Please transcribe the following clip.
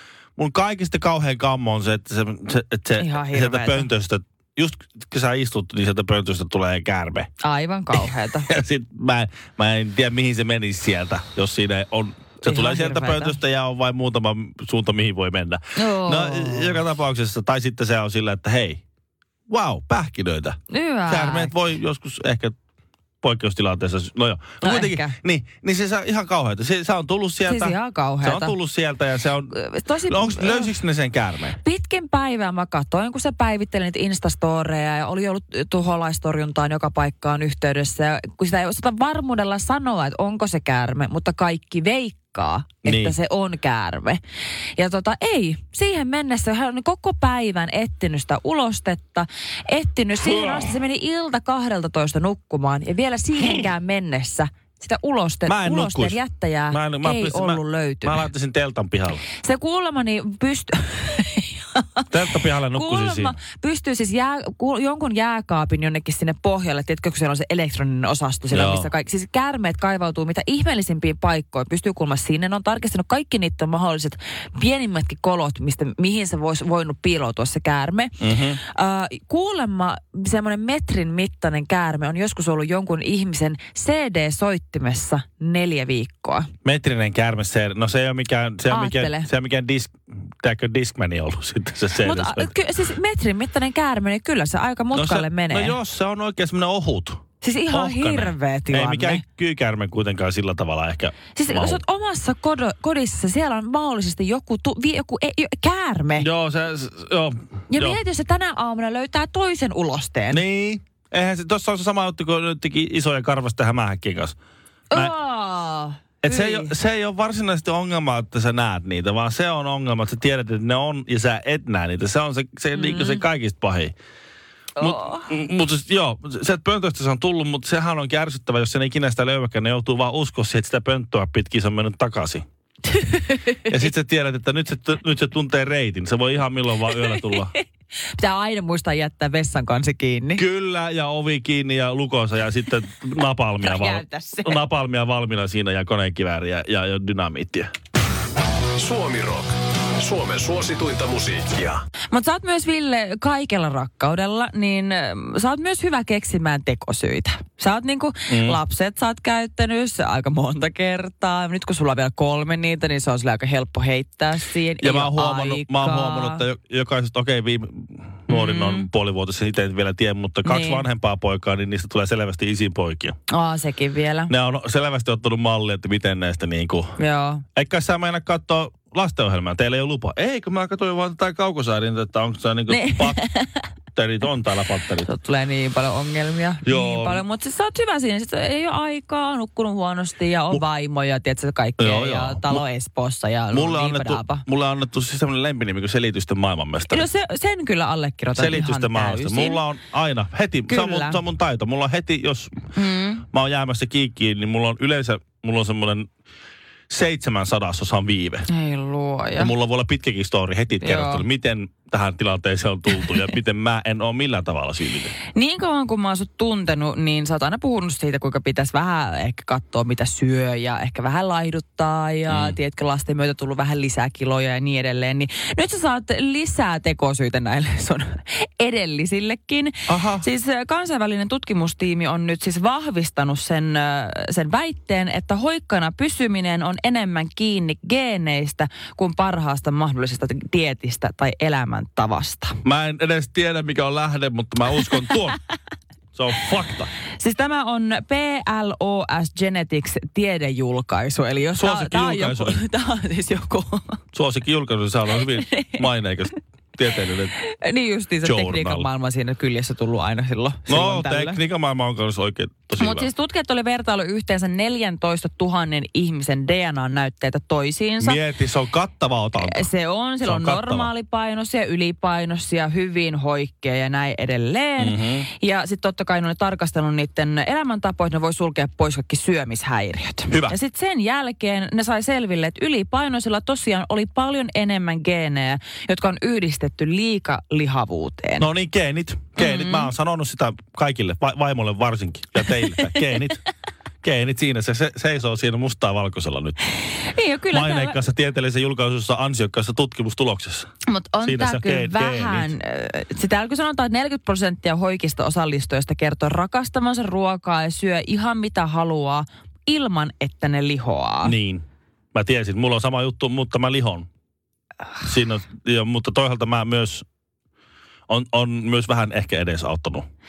mun kaikista kauhean kammo on se, että se, se, että se Ihan sieltä hirveetä. pöntöstä... Just kun sä istut, niin sieltä pöntöstä tulee käärme. Aivan kauheata. Ja sit mä, en- mä en tiedä, mihin se menisi sieltä, jos siinä on... Se Ihan tulee sieltä hirveetä. pöntöstä ja on vain muutama suunta, mihin voi mennä. Joo. No, joka tapauksessa. Tai sitten se on sillä, että hei, wow, pähkinöitä. Hyvä. Käärmeet voi joskus ehkä poikkeustilanteessa, no joo. No No kuitenkin, ehkä. niin, niin se, se on ihan kauheata. Se, se on tullut sieltä. Siis ihan se kauheata. on tullut sieltä ja se on, Tosi... no onks, löysikö ne sen käärmeen? Pitkin päivää mä katsoin, kun se päivitteli niitä instastoreja ja oli ollut tuholaistorjuntaan joka paikkaan yhteydessä. Ja kun sitä ei osata varmuudella sanoa, että onko se käärme, mutta kaikki veikkaa, että Niin. se on käärme. Ja tota, ei. Siihen mennessä hän on koko päivän etsinyt sitä ulostetta, etsinyt siihen asti. Se meni ilta 12 nukkumaan ja vielä siihenkään mennessä sitä uloste, Mä en ulosten nukkuis. jättäjää Mä en- mä ei pystyn- ollut mä, löytynyt. Mä laittaisin teltan pihalle. Se kuulemma niin pyst- Teltan pihalle nukkuisin siinä. pystyy siis jää, ku, jonkun jääkaapin jonnekin sinne pohjalle, tiedätkö, kun siellä on se elektroninen osasto, siellä Joo. missä kaikki, siis käärmeet kaivautuu mitä ihmeellisimpiin paikkoihin, pystyy kuulemma sinne, ne on tarkistanut kaikki niiden mahdolliset pienimmätkin kolot, mistä, mihin se voisi voinut piiloutua se käärme. Mm-hmm. Äh, kuulemma semmoinen metrin mittainen käärme on joskus ollut jonkun ihmisen CD-soittimessa neljä viikkoa. Metrinen käärme, se, no se ei ole mikään, se ei ole mikään, Aattele. se ei ole mikään disk, tääkö diskmani ollut sitten se CD. Mutta ky- siis metrin mittainen käärme, niin kyllä se aika no, mutkalle se, menee. no jos se on oikein semmoinen ohut. Siis ihan ohkainen. hirveä Ei tilanne. mikään kyykäärme kuitenkaan sillä tavalla ehkä Siis mahu. jos olet omassa kodo, kodissa, siellä on mahdollisesti joku, tu, vi, joku e, jo, käärme. Jo, Joo, se, s- joo. ja joo. mieti, jos se tänä aamuna löytää toisen ulosteen. Niin. Eihän se, tossa on se sama juttu, kun nyt teki isoja karvasta hämähäkkiin kanssa. Mä, Oh, Et se, ei, Hyi. oo- se ei ole varsinaisesti ongelma, että sä näet niitä, vaan se on ongelma, että sä tiedät, että ne on ja sä et näe niitä. Se on se, se, mm. se kaikista pahin. Mutta mut, siis joo, se että pöntöstä se on tullut, mutta sehän on kärsyttävä, jos sen ikinä sitä löyväkään, ne joutuu vaan uskoa siihen, että sitä pönttöä pitkin se on mennyt takaisin. ja sitten sä tiedät, että nyt se, nyt se tuntee reitin. Se voi ihan milloin vaan yöllä tulla. Pitää aina muistaa jättää vessan kansi kiinni. Kyllä, ja ovi kiinni ja lukossa ja sitten napalmia, Räjäytä se. val- napalmia valmiina siinä ja konekivääriä ja, ja dynamiittia. Suomi Rock. Suomen suosituinta musiikkia. Mutta sä oot myös, Ville, kaikella rakkaudella, niin mm, sä oot myös hyvä keksimään tekosyitä. Sä oot niinku mm. lapset, sä oot käyttänyt se aika monta kertaa. Nyt kun sulla on vielä kolme niitä, niin se on sille aika helppo heittää siihen. Ja Ei mä oon, oo huomannut, mä oon aikaa. huomannut, että jo- jokaisesta, okei okay, viime, nuorin mm. on puolivuotisen, itse en vielä tiedä, mutta kaksi Niin. niin. vanhempaa poikaa, niin niistä tulee selvästi isipoikia. Aa, sekin vielä. Ne on selvästi ottanut mallia, että miten näistä niin kuin... Joo. Eikä sä mennä katsoa lastenohjelmaa, teillä ei ole lupa. Ei, kun mä katsoin vaan tätä kaukosaarinta, että onko se niin Niin. kuin patterit, on täällä patterit. Sulla tulee niin paljon ongelmia. Joo. Niin paljon. Mutta siis sä oot hyvä siinä. Sitten ei ole aikaa, on nukkunut huonosti ja on vaimoja, tiedätkö, kaikkea. Joo, ja joo. talo Mu- Espoossa ja niin Mulle on annettu, liipadaapa. mulle on annettu siis semmoinen lempinimi kuin selitysten maailmanmestari. No se, sen kyllä allekirjoitan selitysten ihan maailmasta. täysin. Mulla on aina heti, se on, mun, Kyllä. se on mun taito. Mulla on heti, jos mm. mä oon jäämässä kiikkiin, niin mulla on yleensä, mulla on semmoinen seitsemän sadasosan viive. Ei luoja. Ja mulla voi olla pitkäkin story heti Joo. kerrottu, miten tähän tilanteeseen on tultu ja miten mä en ole millään tavalla syyllinen. Niin kauan kun mä oon sut tuntenut, niin sä oot aina puhunut siitä, kuinka pitäisi vähän ehkä katsoa, mitä syö ja ehkä vähän laihduttaa ja mm. tiedätkö, lasten myötä tullut vähän lisää kiloja ja niin edelleen. Niin nyt sä saat lisää tekosyitä näille sun edellisillekin. Aha. Siis äh, kansainvälinen tutkimustiimi on nyt siis vahvistanut sen, äh, sen väitteen, että hoikkana pysyminen on enemmän kiinni geeneistä kuin parhaasta mahdollisesta dietistä tai elämäntavasta. Mä en edes tiedä, mikä on lähde, mutta mä uskon tuon. Se on fakta. Siis tämä on PLOS Genetics tiedejulkaisu. Eli jos tää- Suosikki tää on joku, julkaisu. tää on siis joku, Suosikki julkaisu, se on hyvin maineikas tieteellinen. niin justiin se Journal. tekniikan maailma siinä kyljessä tullut aina silloin. No, silloin tällöin. tekniikan maailma on kanssa oikein tosi hyvä. Mutta siis tutkijat oli vertailu yhteensä 14 000 ihmisen DNA-näytteitä toisiinsa. Mieti, se on kattava otanta. Eh, Se on, sillä on on, on kattava. normaalipainoisia, ylipainoisia, hyvin hoikkeja ja näin edelleen. Mm-hmm. Ja sitten totta kai ne on tarkastanut niiden elämäntapoja, että ne voi sulkea pois kaikki syömishäiriöt. Hyvä. Ja sitten sen jälkeen ne sai selville, että ylipainoisilla tosiaan oli paljon enemmän geenejä, jotka on yhdistetty liikalihavuuteen. No niin, geenit. Geenit. Mm-hmm. Mm. Mä oon sanonut sitä kaikille, va- vaimolle varsinkin ja teille. että Geenit. Geenit siinä. Se, se seisoo siinä mustaa valkoisella nyt. niin, ja kyllä täällä- Maineikkaassa tieteellisessä julkaisussa ansiokkaassa tutkimustuloksessa. Mutta on Siinä tämä sä kyllä geenit. vähän... äh, Sitä kun sanotaan, että 40 prosenttia hoikista osallistujista kertoo rakastamansa ruokaa ja syö ihan mitä haluaa ilman, että ne lihoaa. Niin. Mä tiesin. Mulla on sama juttu, mutta mä lihon. Ah. Siinä on, ja, mutta toisaalta mä myös... On, on myös vähän ehkä edesauttanut.